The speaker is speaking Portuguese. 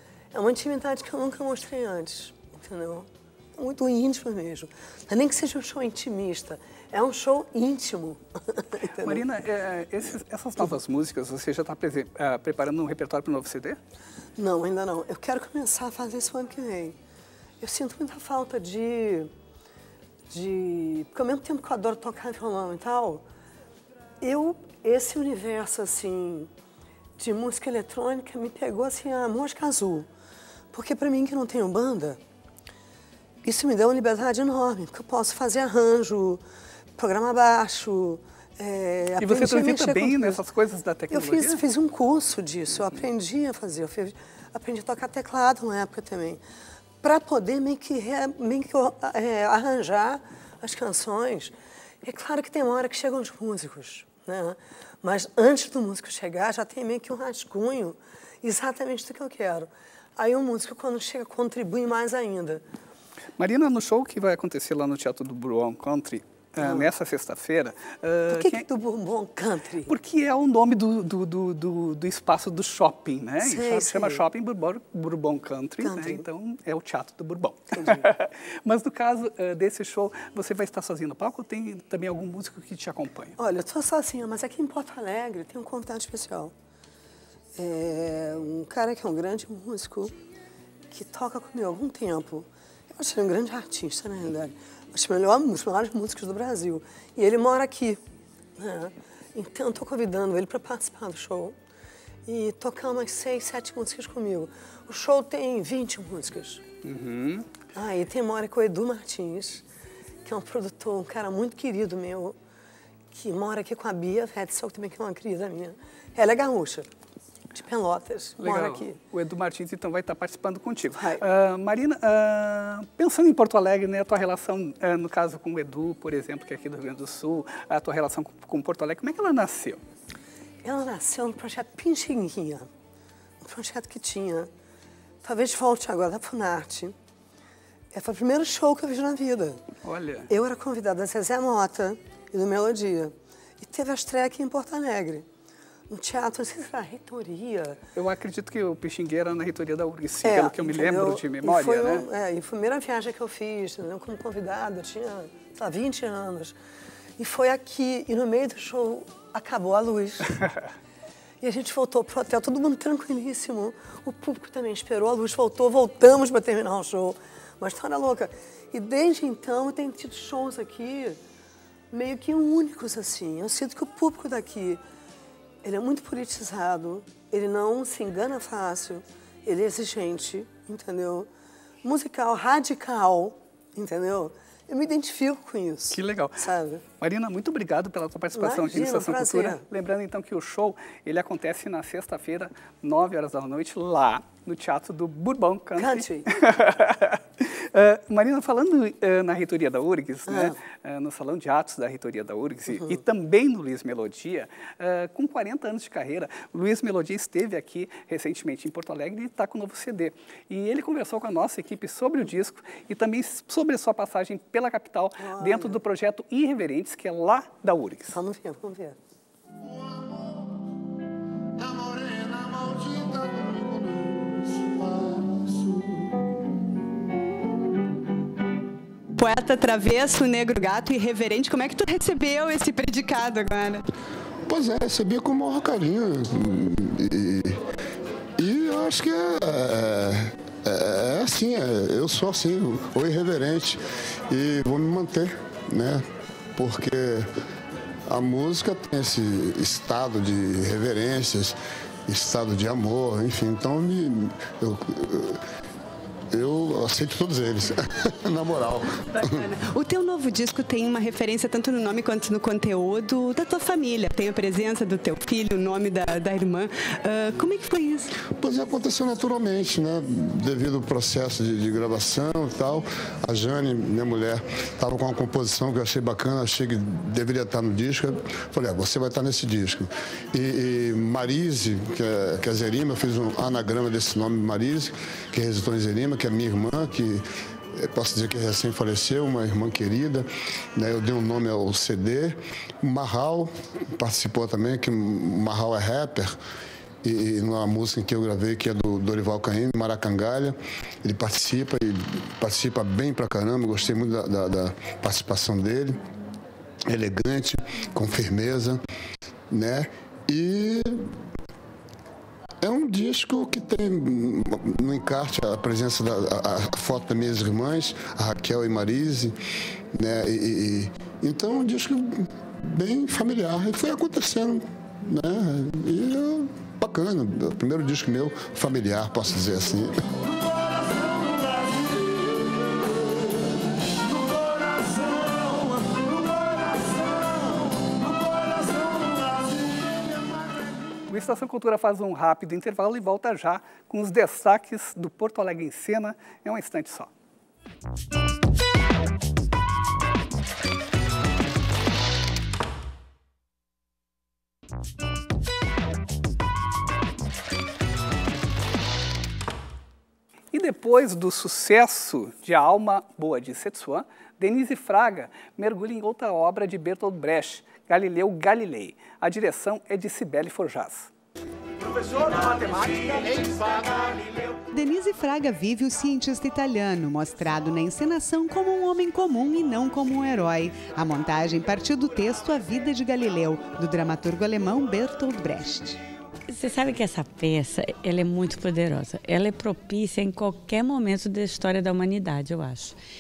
É uma intimidade que eu nunca mostrei antes, entendeu? Muito íntimo mesmo. Não é nem que seja um show intimista, é um show íntimo. Marina, eh, esses- essas novas músicas, você já está preparando um repertório para o novo CD? Não, ainda não. Eu quero começar a fazer isso ano que vem. Eu sinto muita falta de. de porque ao mesmo tempo que eu adoro tocar violão e tal, eu, esse universo, assim, de música eletrônica me pegou, assim, a mosca azul. Porque para mim, que não tenho banda, isso me deu uma liberdade enorme, porque eu posso fazer arranjo, programa baixo. É, E você aprendi a transita mexer com bem tudo. nessas coisas da Eu tecnologia? fiz, fiz um curso disso, eu aprendi a fazer, eu fiz- aprendi a tocar teclado na época também, para poder meio que, re- meio que é, arranjar as canções. É claro que tem uma hora que chegam os músicos, né? mas antes do músico chegar já tem meio que um rascunho exatamente do que eu quero. Aí o músico, quando chega, contribui mais ainda. Marina, no show que vai acontecer lá no Teatro do Bourbon Country, ah, nessa sexta-feira... ah, Por que, quem- que do Bourbon Country? Porque é o nome do, do, do, do- do espaço do shopping, né? Sei, cha- chama. Shopping Bourbon, Bourbon Country, Country. né? Então é o Teatro do Bourbon. Mas no caso ah, desse show, você vai estar sozinho no palco ou tem também algum músico que te acompanha? Olha, eu estou sozinha, mas aqui em Porto Alegre tem um convidado especial. É um cara que é um grande músico, que toca comigo há algum tempo. Eu acho ele um grande artista, na realidade. Acho ele melhor, um dos melhores músicos do Brasil. E ele mora aqui. Né? Então, estou convidando ele para participar do show e tocar umas seis, sete músicas comigo. O show tem 20 músicas. Ah, e tem uma hora com o Edu Martins, que é um produtor, um cara muito querido meu, que mora aqui com a Bia Hetzel, também que é uma querida minha. Ela é gaúcha. De Pelotas, Legal. mora aqui. O Edu Martins, então, vai estar participando contigo. Uh, Marina, uh, pensando em Porto Alegre, né, a tua relação, uh, no caso com o Edu, por exemplo, que é aqui do Rio Grande do Sul, a tua relação com, com Porto Alegre, como é que ela nasceu? Ela nasceu no projeto Pinchinguinha, um projeto que tinha, talvez volte agora da Funarte. É, foi o primeiro show que eu fiz na vida. Olha. Eu era convidada da Zezé Mota e do Melodia. E teve a estreia aqui em Porto Alegre no teatro, não sei se era a reitoria. Eu acredito que o Pixingueira era na reitoria da URGS, é, pelo que eu me lembro de memória, e foi né? Um, é, e foi a primeira viagem que eu fiz, né, como convidada, eu tinha, sei lá, 20 anos. E foi aqui, e no meio do show acabou a luz. e a gente voltou pro hotel, todo mundo tranquilíssimo. O público também esperou, a luz voltou, voltamos para terminar o show. Uma história louca. E desde então eu tenho tido shows aqui meio que únicos, assim. Eu sinto que o público daqui ele é muito politizado, ele não se engana fácil, ele é exigente, entendeu? Musical, radical, entendeu? Eu me identifico com isso. Que legal. Sabe? Marina, muito obrigado pela tua participação Imagina, aqui no Estação. Cultura. Lembrando então que o show ele acontece na sexta-feira, 9 horas da noite, lá no Teatro do Bourbon Country. Country. uh, Marina, falando uh, na reitoria da URGS, né, uh, no Salão de Atos da reitoria da URGS Uhum. e também no Luiz Melodia, com 40 anos de carreira, o Luiz Melodia esteve aqui recentemente em Porto Alegre e está com um novo CD. E ele conversou com a nossa equipe sobre o disco e também sobre a sua passagem pela capital dentro do projeto Irreverentes, que é lá da URGS. Vamos ver, vamos ver. Poeta travesso, negro gato irreverente, como é que tu recebeu esse predicado agora? Pois é, recebi com o maior carinho. E, e eu acho que é, é, é assim, é, eu sou assim, o irreverente. E vou me manter, né? Porque a música tem esse estado de reverências, estado de amor, enfim. Então me, eu aceito todos eles, na moral. Bacana. O teu novo disco tem uma referência tanto no nome quanto no conteúdo da tua família. Tem a presença do teu filho, o nome da, da irmã. Ah, como é que foi isso? Pois é, aconteceu naturalmente, né? Devido ao processo de, de gravação e tal. A Jane, minha mulher, estava com uma composição que eu achei bacana, achei que deveria estar no disco. Eu Falei, ah, você vai estar nesse disco. E, e Marise, que é, que é Zerima, eu fiz um anagrama desse nome, Marise, que resultou em Zerima, que é minha irmã, que eu posso dizer que recém faleceu, uma irmã querida. Né? Eu dei um nome ao CD. Marral participou também, que Marral é rapper. E, e numa música que eu gravei, que é do Dorival Caymmi, Maracangalha, ele participa e participa bem pra caramba. Gostei muito da, da- da participação dele. Elegante, com firmeza, né? E é um disco que tem no encarte a presença da a, a foto das minhas irmãs, a Raquel e Marise, né? E, e- então é um disco bem familiar e foi acontecendo, né? E é bacana, o primeiro disco meu familiar, posso dizer assim. Estação Cultura faz um rápido intervalo e volta já com os destaques do Porto Alegre em Cena em um instante só. E depois do sucesso de A Alma Boa de Setsuan, Denise Fraga mergulha em outra obra de Bertolt Brecht, Galileu Galilei. A direção é de Cibele Forjaz. Denise Fraga vive o cientista italiano, mostrado na encenação como um homem comum e não como um herói. A montagem partiu do texto A Vida de Galileu, do dramaturgo alemão Bertolt Brecht. Você sabe que essa peça, ela é muito poderosa. Ela é propícia em qualquer momento da história da humanidade, eu acho.